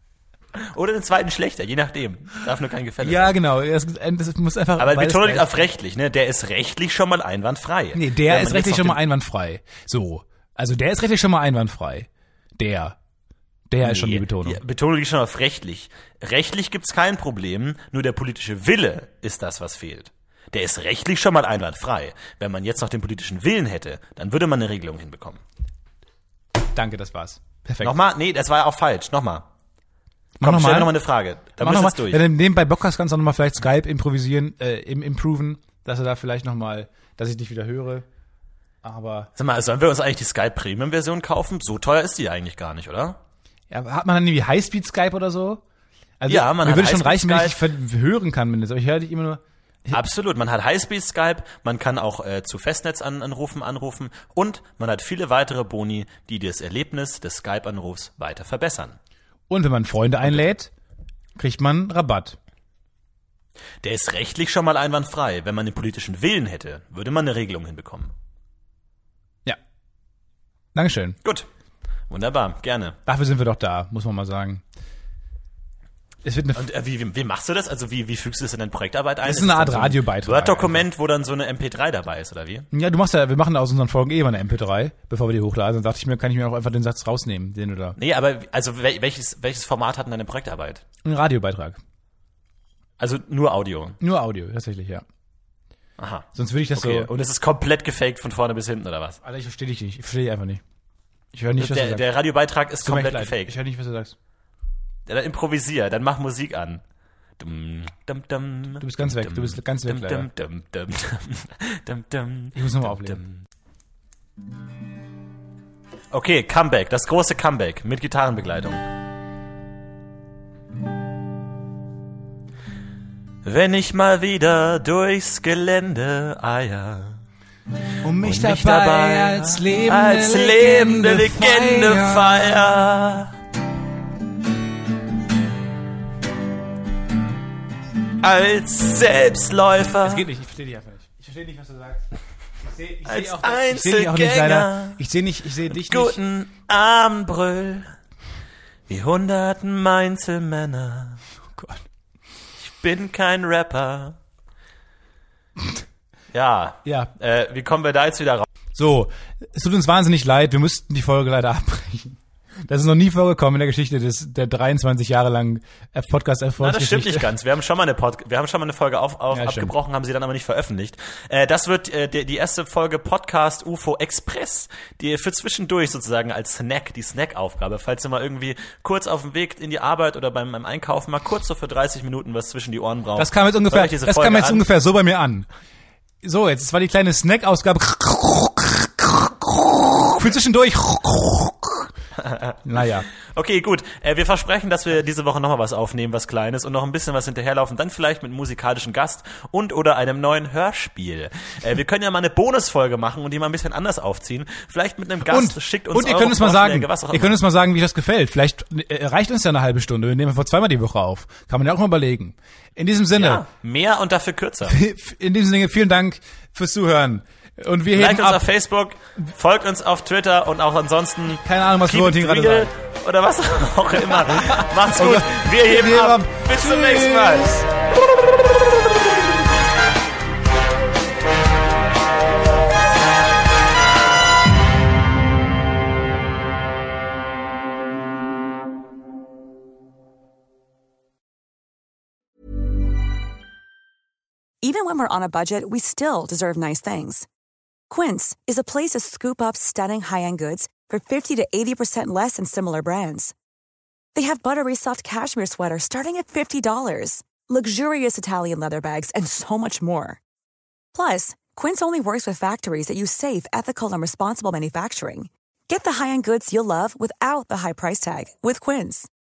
Oder den zweiten schlechter, je nachdem. Darf nur kein Gefälle ja sein. genau, es, es muss einfach. Aber Betonung auf rechtlich, ne? Der ist rechtlich schon mal einwandfrei. Nee, der ist rechtlich schon noch mal einwandfrei. So. Also der ist rechtlich schon mal einwandfrei. Der. Der ist schon die Nee, Betonung. Die Betonung liegt schon auf rechtlich. Rechtlich gibt's kein Problem, nur der politische Wille ist das, was fehlt. Der ist rechtlich schon mal einwandfrei. Wenn man jetzt noch den politischen Willen hätte, dann würde man eine Regelung hinbekommen. Danke, das war's. Perfekt. Nochmal? Nee, das war ja auch falsch. Nochmal. Mach Komm, stell nochmal. noch mal eine Frage. Dann Mach nochmal. durch. Wenn du nebenbei Bock hast, kannst du nochmal vielleicht Skype improvisieren, äh, im, improven, dass du da vielleicht nochmal, dass ich dich wieder höre. Aber Sag mal, sollen wir uns eigentlich die Skype Premium Version kaufen? So teuer ist die eigentlich gar nicht, oder? Ja, hat man dann irgendwie Highspeed Skype oder so? Also, Ja, man mir hat würde schon reichen, wenn ich dich hören kann, mindestens. Aber ich höre dich immer nur. Absolut. Man hat Highspeed Skype, man kann auch äh, zu Festnetzanrufen anrufen und man hat viele weitere Boni, die das Erlebnis des Skype-Anrufs weiter verbessern. Und wenn man Freunde einlädt, kriegt man Rabatt. Der ist rechtlich schon mal einwandfrei. Wenn man den politischen Willen hätte, würde man eine Regelung hinbekommen. Ja. Dankeschön. Gut. Wunderbar, gerne. Dafür sind wir doch da, muss man mal sagen. Es wird eine Und äh, wie, wie, wie machst du das? Also wie, wie fügst du das in deine Projektarbeit ein? Das ist eine Art so ein Radiobeitrag Word-Dokument, wo dann so eine MP3 dabei ist, oder wie? Ja, du machst ja, wir machen aus unseren Folgen eh mal eine MP3, bevor wir die hochladen. Dann dachte ich mir, kann ich mir auch einfach den Satz rausnehmen, den du da. Nee, aber also wel- welches, welches Format hat denn deine Projektarbeit? Ein Radiobeitrag. Also nur Audio. Nur Audio, tatsächlich, ja. Aha. Sonst würde ich das Okay. so. Und es ist komplett gefaked von vorne bis hinten, oder was? Alter, ich verstehe dich nicht. Ich verstehe dich einfach nicht. Ich höre nicht, was du Der, sagst. der Radiobeitrag ist Tut mir echt komplett leid. gefaked. Ich höre nicht, was du sagst. Ja, dann improvisier, dann mach Musik an. Dum, dum, dum, Du bist ganz weg, du bist ganz weg, dum, leider. dum, dum, dum, dum, dum, Ich muss nochmal auflegen. Okay, Comeback, das große Comeback mit Gitarrenbegleitung. Wenn ich mal wieder durchs Gelände eier Um mich, und mich dabei als lebende, als lebende Legende feier. Als Selbstläufer. Es geht nicht, ich verstehe dich einfach nicht. Ich verstehe nicht, was du sagst. Ich sehe ich Als seh auch, ich seh dich auch nicht leider. Ich sehe nicht, ich sehe dich nicht. Guten Abend, Brüll. Wie hunderten Einzelmänner. Oh Gott. Ich bin kein Rapper. Ja. Ja, Äh, wie kommen wir da jetzt wieder raus? so. Es tut uns wahnsinnig leid. Wir müssten die Folge leider abbrechen. Das ist noch nie vorgekommen in der Geschichte des der 23 Jahre langen podcast Na, das Erfolgsgeschichte. stimmt nicht ganz. Wir haben schon mal eine Pod wir haben schon mal eine Folge auf, auf Ja, stimmt. abgebrochen, haben sie dann aber nicht veröffentlicht. Äh, das wird äh, die, die erste Folge Podcast UFO Express, die für zwischendurch sozusagen als Snack, die Snack-Aufgabe, falls ihr mal irgendwie kurz auf dem Weg in die Arbeit oder beim, beim Einkaufen mal kurz so für 30 Minuten was zwischen die Ohren braucht. Das kam jetzt ungefähr, das Folge kam jetzt an. ungefähr so bei mir an. So, jetzt war die kleine Snack-Ausgabe. Für zwischendurch. Naja. Okay, gut. Äh, wir versprechen, dass wir diese Woche nochmal was aufnehmen, was Kleines und noch ein bisschen was hinterherlaufen. Dann vielleicht mit einem musikalischen Gast und oder einem neuen Hörspiel. Äh, wir können ja mal eine Bonusfolge machen und die mal ein bisschen anders aufziehen. Vielleicht mit einem Gast. Und, Schickt uns und ihr könnt uns mal sagen, ihr könnt uns mal sagen, wie das gefällt. Vielleicht äh, reicht uns ja eine halbe Stunde. Wir nehmen vor zweimal die Woche auf. Kann man ja auch mal überlegen. In diesem Sinne, ja, mehr und dafür kürzer. in diesem Sinne, vielen Dank fürs Zuhören. Und wir Liked heben uns ab. auf Facebook, folgt uns auf Twitter und auch ansonsten Keine Ahnung, was Florentin gerade sagt. oder was auch immer. Macht's Oh gut. Wir heben Wir ab. ab. Bis zum nächsten Mal. Even when we're on a budget, we still deserve nice things. Quince is a place to scoop up stunning high-end goods for 50 to 80% less than similar brands. They have buttery soft cashmere sweaters starting at $50, luxurious Italian leather bags, and so much more. Plus, Quince only works with factories that use safe, ethical, and responsible manufacturing. Get the high-end goods you'll love without the high price tag with Quince.